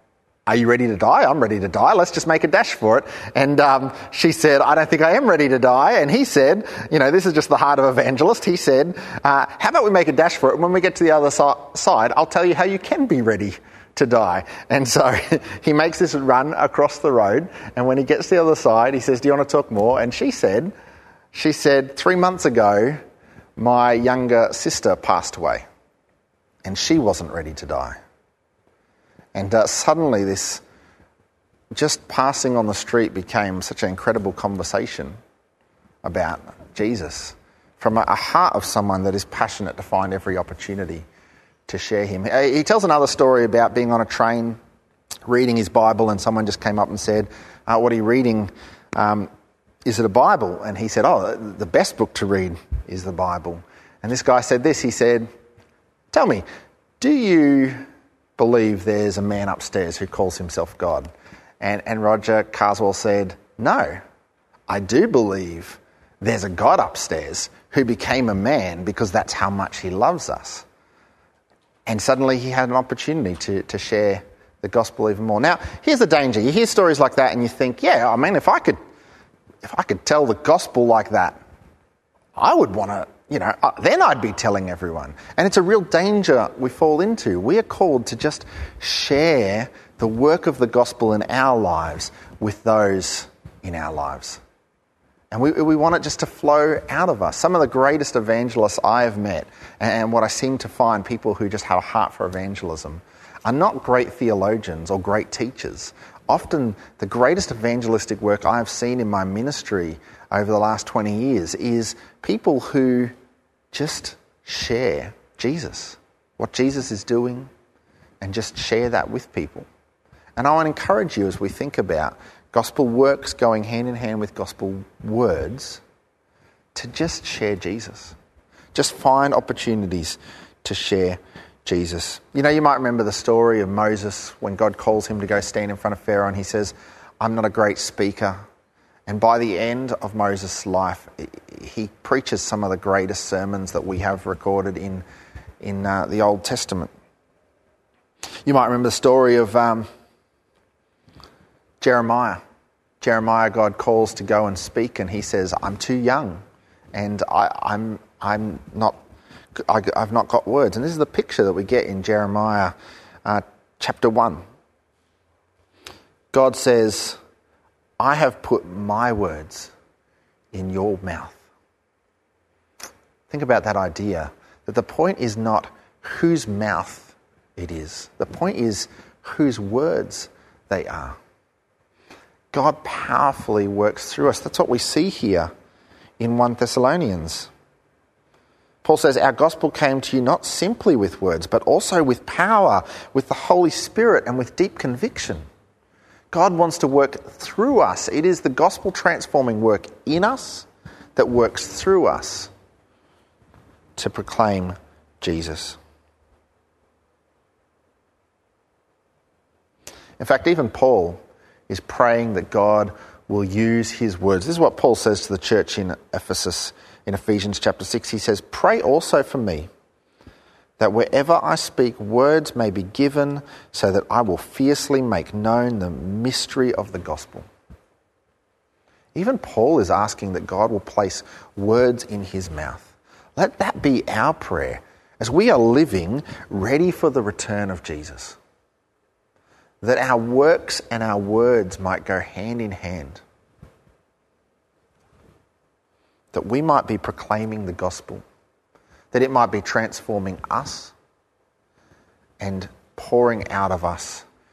are you ready to die? I'm ready to die. Let's just make a dash for it. And um, she said, I don't think I am ready to die. And he said, you know, this is just the heart of evangelist. He said, uh, how about we make a dash for it? When we get to the other so- side, I'll tell you how you can be ready to die. And so he makes this run across the road. And when he gets to the other side, he says, Do you want to talk more? And she said, she said, Three months ago, my younger sister passed away, and she wasn't ready to die. And uh, suddenly, this just passing on the street became such an incredible conversation about Jesus from a heart of someone that is passionate to find every opportunity to share him. He tells another story about being on a train, reading his Bible, and someone just came up and said, uh, What are you reading? Um, is it a Bible? And he said, Oh, the best book to read is the Bible. And this guy said this he said, Tell me, do you believe there's a man upstairs who calls himself God? And, and Roger Carswell said, No, I do believe there's a God upstairs who became a man because that's how much he loves us. And suddenly he had an opportunity to, to share the gospel even more. Now, here's the danger. You hear stories like that and you think, yeah, I mean, if I could if I could tell the gospel like that, I would want to, you know, uh, then I'd be telling everyone. And it's a real danger we fall into. We are called to just share the work of the gospel in our lives with those in our lives. And we, we want it just to flow out of us. Some of the greatest evangelists I have met, and what I seem to find people who just have a heart for evangelism, are not great theologians or great teachers often the greatest evangelistic work I've seen in my ministry over the last 20 years is people who just share Jesus, what Jesus is doing, and just share that with people. And I want to encourage you as we think about gospel works going hand in hand with gospel words to just share Jesus. Just find opportunities to share Jesus. You know, you might remember the story of Moses when God calls him to go stand in front of Pharaoh and he says, I'm not a great speaker. And by the end of Moses' life, he preaches some of the greatest sermons that we have recorded in, in uh, the Old Testament. You might remember the story of um, Jeremiah. Jeremiah, God calls to go and speak, and he says, I'm too young, and I, I'm, I'm not I, have not got words. And this is the picture that we get in Jeremiah uh, chapter 1. God says, I have put my words in your mouth. Think about that idea that the point is not whose mouth it is, the point is whose words they are. God powerfully works through us. That's what we see here in 1 Thessalonians. Paul says, Our gospel came to you not simply with words, but also with power, with the Holy Spirit, and with deep conviction. God wants to work through us. It is the gospel transforming work in us that works through us to proclaim Jesus. In fact, even Paul is praying that God will use his words. This is what Paul says to the church in Ephesus in Ephesians chapter 6. He says, Pray also for me that wherever I speak, words may be given so that I will fiercely make known the mystery of the gospel. Even Paul is asking that God will place words in his mouth. Let that be our prayer as we are living ready for the return of Jesus that our works and our words might go hand in hand. That we might be proclaiming the gospel, that it might be transforming us and pouring out of us